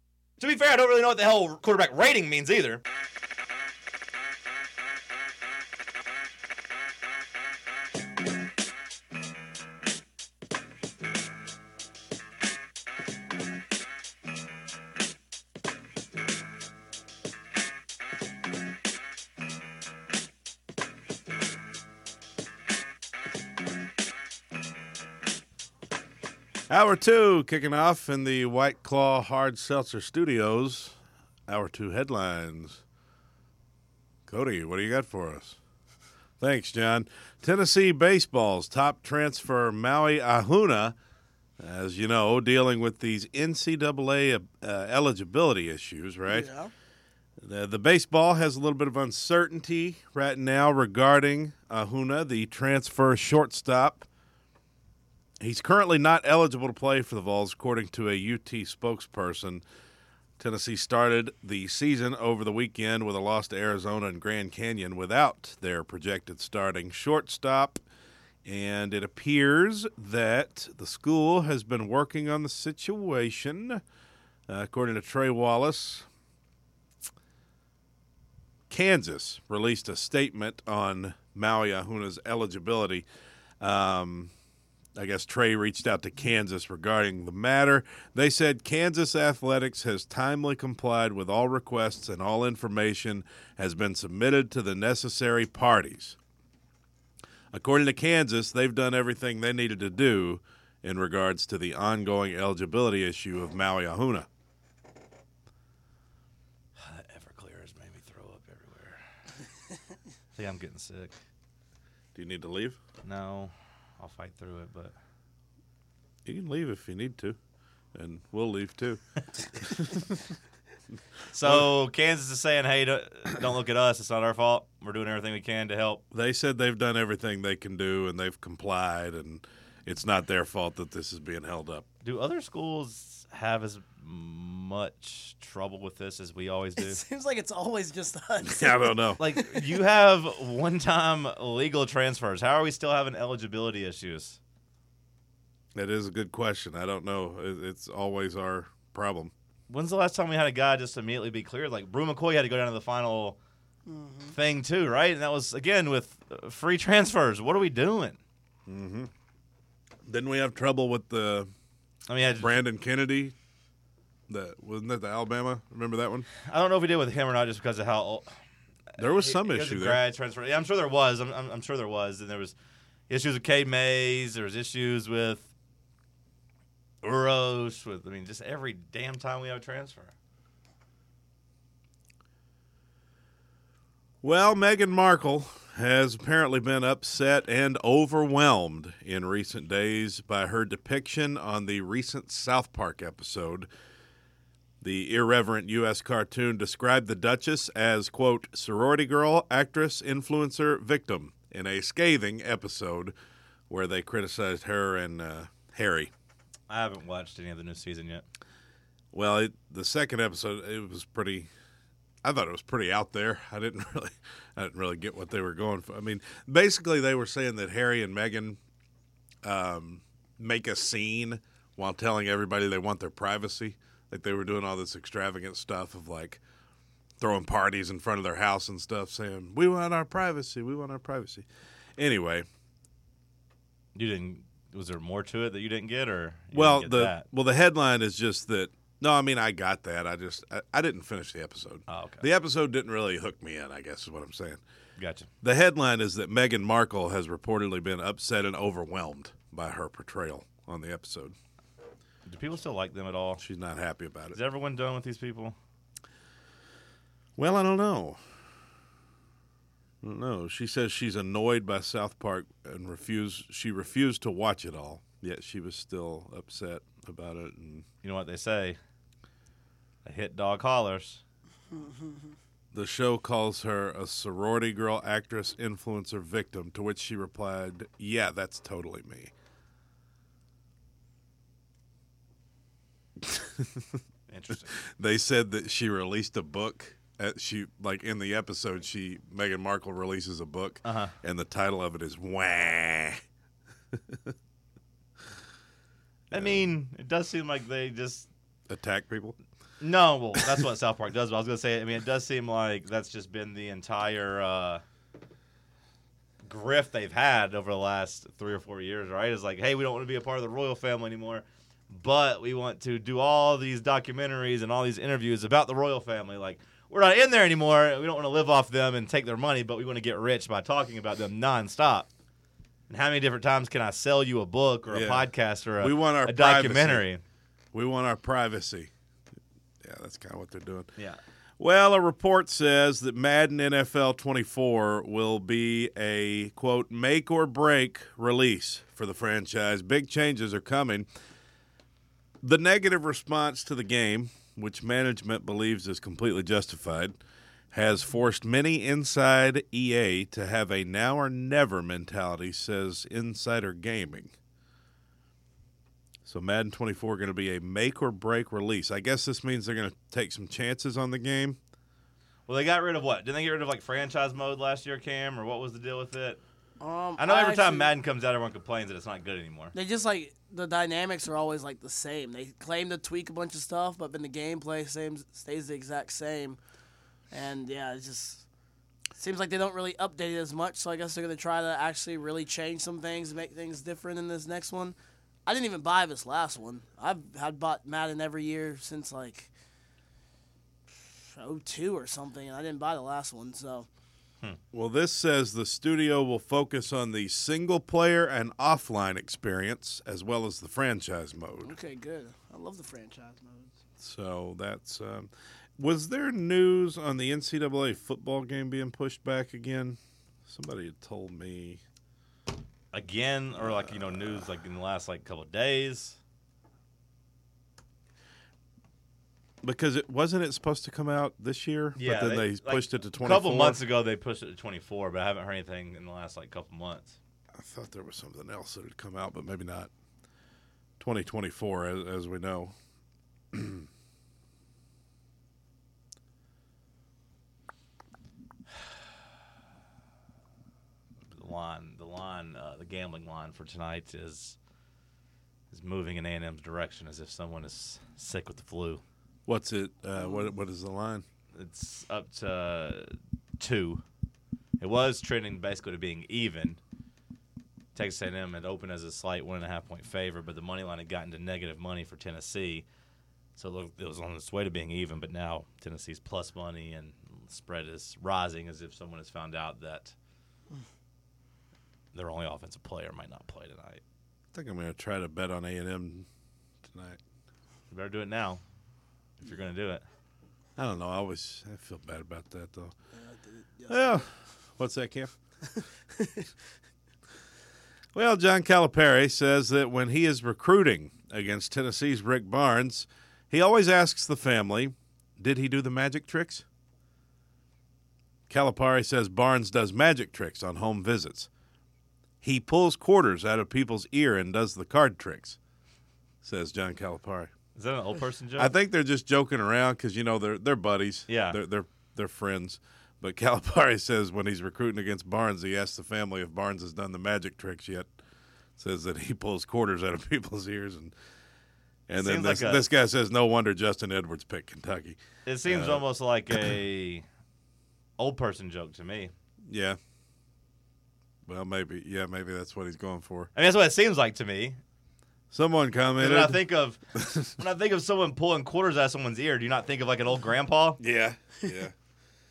To be fair, I don't really know what the hell quarterback rating means either. Hour two kicking off in the White Claw Hard Seltzer Studios. Hour two headlines. Cody, what do you got for us? Thanks, John. Tennessee baseball's top transfer, Maui Ahuna, as you know, dealing with these NCAA uh, eligibility issues, right? Yeah. The, the baseball has a little bit of uncertainty right now regarding Ahuna, the transfer shortstop. He's currently not eligible to play for the Vols, according to a UT spokesperson. Tennessee started the season over the weekend with a loss to Arizona and Grand Canyon without their projected starting shortstop. And it appears that the school has been working on the situation. Uh, according to Trey Wallace, Kansas released a statement on Maui Ahuna's eligibility. Um, I guess Trey reached out to Kansas regarding the matter. They said Kansas Athletics has timely complied with all requests and all information has been submitted to the necessary parties. According to Kansas, they've done everything they needed to do in regards to the ongoing eligibility issue of Maui Ahuna. That Uh, Everclear has made me throw up everywhere. I think I'm getting sick. Do you need to leave? No, I'll fight through it, but You can leave if you need to, and we'll leave too. so Kansas is saying, "Hey, don't, don't look at us. It's not our fault. We're doing everything we can to help." they said they've done everything they can do and they've complied and it's not their fault that this is being held up. Do other schools have as much trouble with this as we always do? It seems like it's always just us. I don't know. like you have one-time legal transfers. How are we still having eligibility issues? That is a good question. I don't know. It- It's always our problem. When's the last time we had a guy just immediately be cleared? Like Brew McCoy had to go down to the final thing too, right? And that was again with uh, free transfers. What are we doing? Didn't we have trouble with the I mean, I, Brandon Kennedy? That wasn't that the Alabama? Remember that one? I don't know if we did with him or not, just because of how old, There was some He- he was issue a there. grad transfer. Yeah, I'm sure there was. I'm, I'm, I'm sure there was. And there was issues with K Mays. There was issues with Uros. With I mean, just every damn time we have a transfer. Well, Meghan Markle has apparently been upset and overwhelmed in recent days by her depiction on the recent South Park episode. The irreverent U.S. cartoon described the Duchess as, quote, sorority girl, actress, influencer, victim in a scathing episode where they criticized her and uh, Harry. I haven't watched any of the new season yet. Well, it, the second episode, it was pretty. I thought it was pretty out there. I didn't really, I didn't really get what they were going for. I mean, basically, they were saying that Harry and Meghan um, make a scene while telling everybody they want their privacy. Like they were doing all this extravagant stuff of like throwing parties in front of their house and stuff, saying we want our privacy, we want our privacy. Anyway, You didn't. Was there more to it that you didn't get, or you well didn't the get that? well the headline is just that no i mean i got that i just i, I didn't finish the episode Oh, okay. the episode didn't really hook me in i guess is what i'm saying gotcha. the headline is that meghan markle has reportedly been upset and overwhelmed by her portrayal on the episode Do people still like them at all? she's not happy about Is it everyone done with these people? well i don't know I don't know. she says she's annoyed by South Park and refused. She refused to watch it all. Yet she was still upset about it. And You know what they say. A hit dog hollers. The show calls her a sorority girl, actress, influencer, victim, to which she replied, Yeah, that's totally me. Interesting. They said that she released a book. At she like in the episode, she Meghan Markle releases a book, Uh-huh. and the title of it is "Wah." I mean, it does seem like they just Attack people. no. Well, that's what South Park does. But I was gonna say, I mean, it does seem like that's just been the entire uh, grift they've had over the last three or four years, right? It's like, hey, we don't want to be a part of the royal family anymore, but we want to do all these documentaries and all these interviews about the royal family, like. We're not in there anymore. We don't want to live off them and take their money, but we want to get rich by talking about them nonstop. And how many different times can I sell you a book or a Yeah. podcast or a, We want our a privacy. documentary? We want our privacy. Yeah, that's kind of what they're doing. Yeah. Well, a report says that Madden NFL 24 will be a quote make or break release for the franchise. Big changes are coming. The negative response to the game, which management believes is completely justified, has forced many inside EA to have a now or never mentality, says Insider Gaming. So Madden 24 going to be a make or break release. I guess this means they're going to take some chances on the game. Well, they got rid of what? Didn't they get rid of like franchise mode last year, Cam? Or what was the deal with it? Um, I know every time actually- Madden comes out, everyone complains that it's not good anymore. They just like the dynamics are always like the same. They claim to tweak a bunch of stuff, but then the gameplay same stays the exact same. And yeah, it just seems like they don't really update it as much. So I guess they're gonna try to actually really change some things, make things different in this next one. I didn't even buy this last one. I've had bought Madden every year since like 02 or something, and I didn't buy the last one. So Well, this says the studio will focus on the single player and offline experience as well as the franchise mode. okay, good. I love the franchise mode. So that's um, was there news on the NCAA football game being pushed back again? Somebody had told me. Again, or like, you know, news like in the last like couple of days. Because it wasn't it supposed to come out this year, Yeah, but then they- they, like, pushed it to A twenty. couple months ago, they pushed it to 24, but I haven't heard anything in the last like couple months. I thought there was something else that had come out, but maybe not. 2024, as, as we know. The line, the line, uh, the gambling line for tonight is is moving in A&M's direction as if someone is sick with the flu. What's it? Uh, what What is the line? It's up to uh, two. It was trending basically to being even. Texas A&M had opened as a slight one and a half point favor, but the money line had gotten to negative money for Tennessee, so it looked- it was on its way to being even. But now Tennessee's plus money and spread is rising as if someone has found out that their only offensive player might not play tonight. I think I'm going to try to bet on A and M tonight. You better do it now if you're going to do it. I don't know. I always I feel bad about that though. Well, what's that, Cam? well, John Calipari says that when he is recruiting against Tennessee's Rick Barnes, he always asks the family, "Did he do the magic tricks?" Calipari says Barnes does magic tricks on home visits. He pulls quarters out of people's ear and does the card tricks, says John Calipari. Is that an old person joke? I think they're just joking around because you know they're they're buddies. Yeah. they're they're, they're friends. But Calipari says when he's recruiting against Barnes, he asks the family if Barnes has done the magic tricks yet. Says that he pulls quarters out of people's ears, and and then Seems this, like a- this guy says, "No wonder Justin Edwards picked Kentucky." it seems Uh, almost like a old person joke to me. Yeah. Well, maybe yeah, maybe that's what he's going for. I mean, that's what it seems like to me. Someone 'Cause commented. When I think of when I think of someone pulling quarters out of someone's ear, do you not think of like an old grandpa? Yeah, yeah.